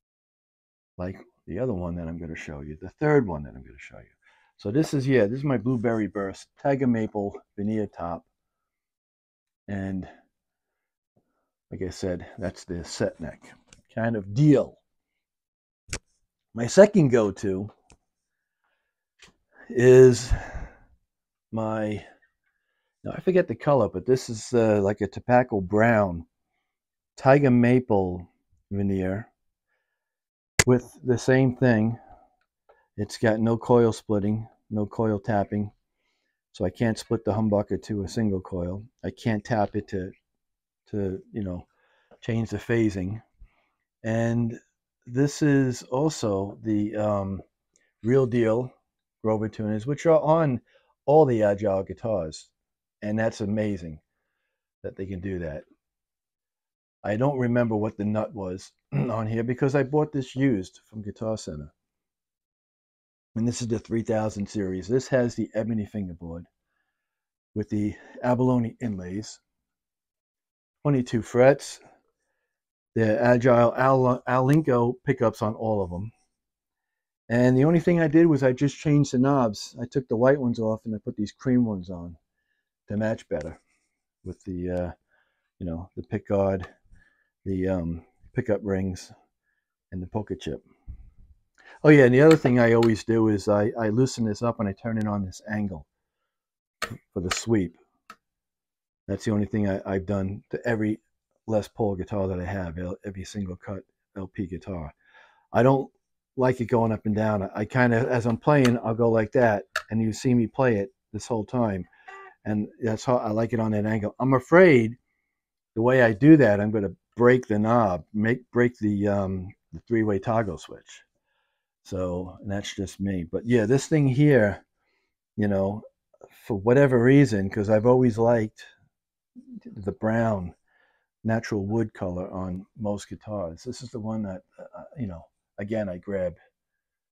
like the other one that I'm going to show you, the third one that I'm going to show you. So this is, yeah, this is my Blueberry Burst Tiger Maple veneer top. And like I said, that's the set neck kind of deal. My second go-to is my, now I forget the color, but this is uh, like a tobacco brown Tiger Maple veneer with the same thing. It's got no coil splitting no coil tapping. So I can't split the humbucker to a single coil. I can't tap it to, to you know, change the phasing. And this is also the um, real deal Grover tuners, which are on all the Agile guitars. And that's amazing that they can do that. I don't remember what the nut was on here because I bought this used from Guitar Center. And this is the 3000 series. This has the ebony fingerboard with the abalone inlays, 22 frets, the Agile Al- pickups on all of them. And the only thing I did was I just changed the knobs. I took the white ones off and I put these cream ones on to match better with the, uh, you know, the pickguard the um, pickup rings and the poker chip. Oh yeah, and the other thing I always do is I, I loosen this up and I turn it on this angle for the sweep. That's the only thing I, I've done to every Les Paul guitar that I have, every single cut LP guitar. I don't like it going up and down. I kind of, as I'm playing, I'll go like that, and you see me play it this whole time, and that's how I like it on that angle. I'm afraid the way I do that, I'm going to break the knob, make break the um, the three way toggle switch. So that's just me. But yeah, this thing here, you know, for whatever reason, because I've always liked the brown natural wood color on most guitars. This is the one that, uh, uh you know, again, I grab